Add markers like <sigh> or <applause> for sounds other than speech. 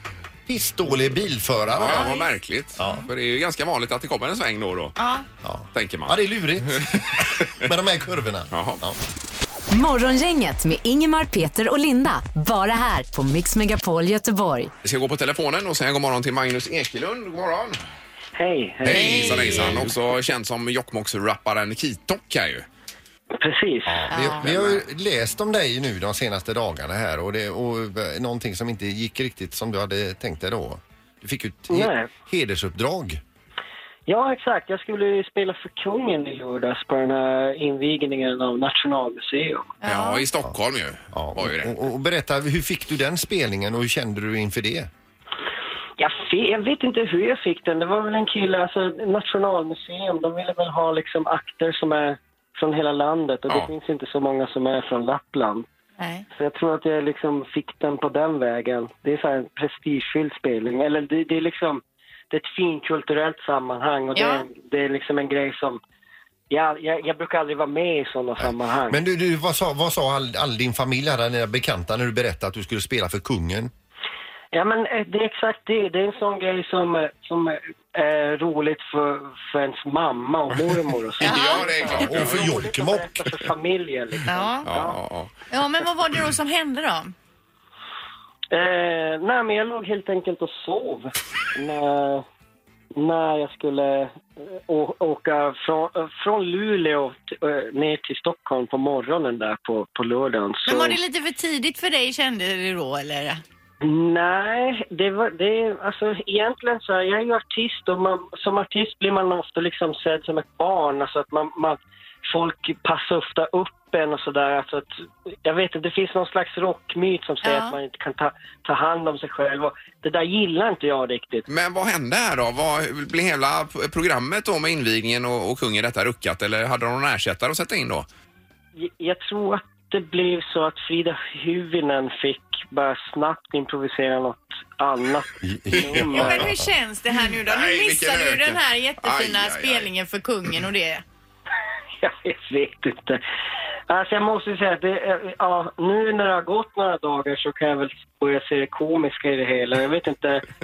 pissdålig bilförare. Ja, vad märkligt. För det är ju ganska vanligt att det kommer en sväng då och då, Ja. tänker Ja, man. det är lurigt <laughs> med de här kurvorna. Jaha. Ja. Morgongänget med Ingemar, Peter och Linda. Bara här på Mix Megapol Göteborg. Vi ska gå på telefonen och säga god morgon till Magnus Ekelund. God morgon. Hej, hej. Hejsan, hejsan. Också känd som Jokkmokks-rapparen Kitok här ju. Precis. Vi, vi har ju läst om dig nu de senaste dagarna här och, det, och eh, någonting som inte gick riktigt som du hade tänkt dig då. Du fick ju ett he- Nej. hedersuppdrag. Ja, exakt. Jag skulle ju spela för kungen i lördags på den här invigningen av Nationalmuseum. Ja, i Stockholm ju. Ja, Var ju det. och, och, och berätta, hur fick du den spelningen och hur kände du inför det? Jag, fe- jag vet inte hur jag fick den. Det var väl en kille, alltså Nationalmuseum, de ville väl ha liksom akter som är från hela landet och Ja. det finns inte så många som är från Lappland. Nej. Så jag tror att jag liksom fick den på den vägen. Det är så här en prestigefylld spelning. Eller det, det är liksom, det är ett finkulturellt sammanhang och det, Ja. är, det är liksom en grej som, jag, jag, jag brukar aldrig vara med i sådana sammanhang. Men du, du vad sa, vad sa all, all din familj, alla dina bekanta när du berättade att du skulle spela för kungen? Ja, men eh, det är exakt det. Det är en sån grej som, eh, som eh, är roligt för, för ens mamma och mormor och så. Ja, det är klart. Och för Roligt att Jokkmokk? berätta för familjen liksom. Ja. Ja, ja, ja, men vad var det då som hände då? Eh, nej, men jag låg helt enkelt och sov när, när jag skulle eh, å, åka från, eh, från Luleå t- eh, ner till Stockholm på morgonen där på, på lördagen. Så, Men var det lite för tidigt för dig kände du då eller? Nej, det var det, alltså egentligen så här, jag är ju artist och man, som artist blir man ofta liksom sedd som ett barn, alltså att man, man folk passar ofta upp en och sådär. Alltså att, jag vet inte, det finns någon slags rockmyt som säger Ja. att man inte kan ta, ta hand om sig själv och det där gillar inte jag riktigt. Men vad hände här då? Vad, blev hela p- programmet då med invigningen och, och kungen detta ruckat eller hade de någon ersättare att sätta in då? Jag- Jag tror att det blev så att Frida Hyvinen fick bara snabbt improvisera något annat Ja, nummer. men hur känns det här nu då? Nej, Nu missar vilken du ju öken. den här jättefina Aj, aj, aj. spelningen för kungen och det. <laughs> Jag vet inte. Alltså jag måste ju säga att det, är- ja, nu när det har gått några dagar så kan jag väl börja se det komiska i det hela. Jag vet inte,